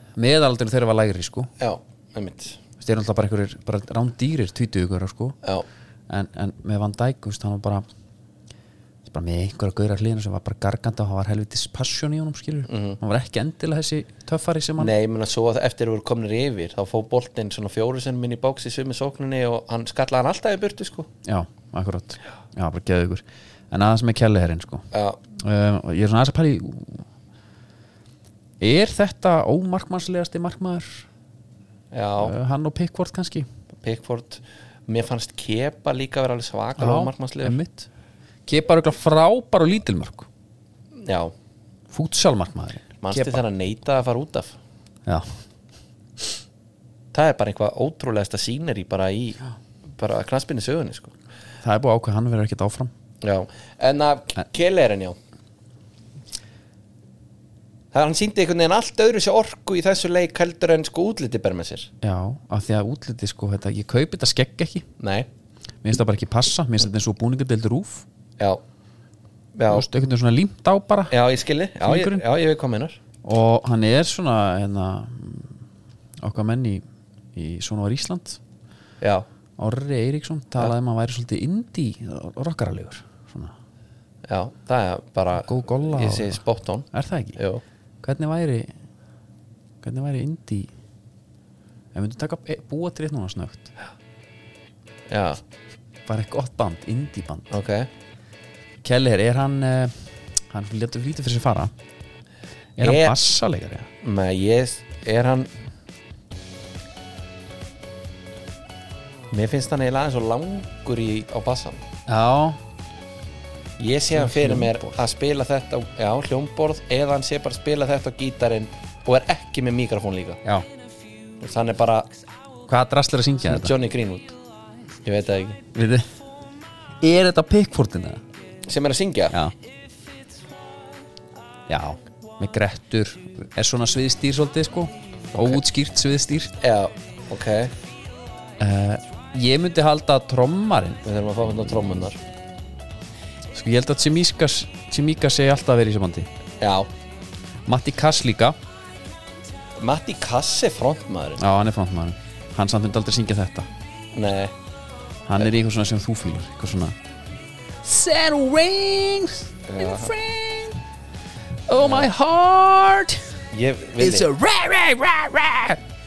meðaldur þeirra var lægri sko Já, einmitt þeir eru alltaf bara einhverjir bara rándýrir 20 ykkur sko Já, en, en með Van Dijk þú veist, hann var bara bara með einhverja gauðra hliðina sem var bara garganda og hann var helvitis passion í honum skilur hann var ekki endilega þessi töffari sem hann Mhm. Nei, ég meina svo að eftir að voru komnir yfir þá fó boltinn svona fjóru sem minn í bóks í sömu sókninni og hann skallaði hann alltaf í burtu sko já, akkurat, já, bara geðu ykkur en aðeins með kjalliherrin sko Já, um, og ég er svona aðeins að pæli er þetta ómarkmannslegasti markmaður já, uh, hann og Pickford kannski Pickford Mér fannst Kepa líka vera alveg svakar Já, og markmannslegur einmitt. Kepa er eitthvað frábær og lítilmörk Já, fútsalmarkmaður mannstu þegar hann neitaði að fara út af já, Það er bara einhvað ótrúlegasta sýneri bara í bara knaspinni sögunni sko það er búið ákveð hann verður ekkert áfram Já, en að Kjellerin já Það hann síndi einhvern veginn allt öðru sér orku í þessu leik heldur en sko útliti ber með sér já, af því að útliti sko þetta, ég kaupi þetta skegg ekki Nei, mér finnst það bara ekki passa, mér finnst þetta eins og búningadeild rúf, já þú Já, veist, einhvern veginn svona límt á bara já ég skilji, já, ég- Flingurinn. já ég veit hvað meinar og hann er svona hérna, okkar menn í, í svona var Ísland Já, Orri Eiríksson talaði um að hann væri svolítið indi rockaralegur svona. já, það er bara Góð golla Ég og- segi spot on er það ekki? Jú. hvernig væri hvernig væri indi ef við myndum taka e, búa til eitt núna snögt Já, bara eitt gott band, indi band ok Kellir, er hann uh, hann letur lítið fyrir sér fara er Er- hann bassalegari? Með ég, er hann Mér finnst hann eiginlega aðeins og langur í, á bassan já, Ég sé hann fyrir mér að spila þetta á- Já, hljómborð Eða hann sé bara að spila þetta á gítarinn Og er ekki með mikrofón líka já Þannig hann er bara hvað drastlar að syngja þetta? Johnny Greenwood Ég veit það ekki Við, er þetta hérna? Pickfordina? Sem er að syngja Já Já, með grettur er svona sviðstýr svolítið sko óútskýrt sviðstýr Já, ok uh, Ég myndi halda að trommarinn Við þurfum að fá hérna hann á trómunnar sko ég held að Tsimikas Tsimikas segi alltaf að vera í samandi Já, Matti Kass líka, Matti Kass er frontmaðurinn já hann er frontmann hann samt myndi aldrei syngja þetta Nei, hann er í eitthvað svona sem þú fýlar eitthvað svona Send rings in the frame Oh my heart ég It's vilji a rah rah rah rah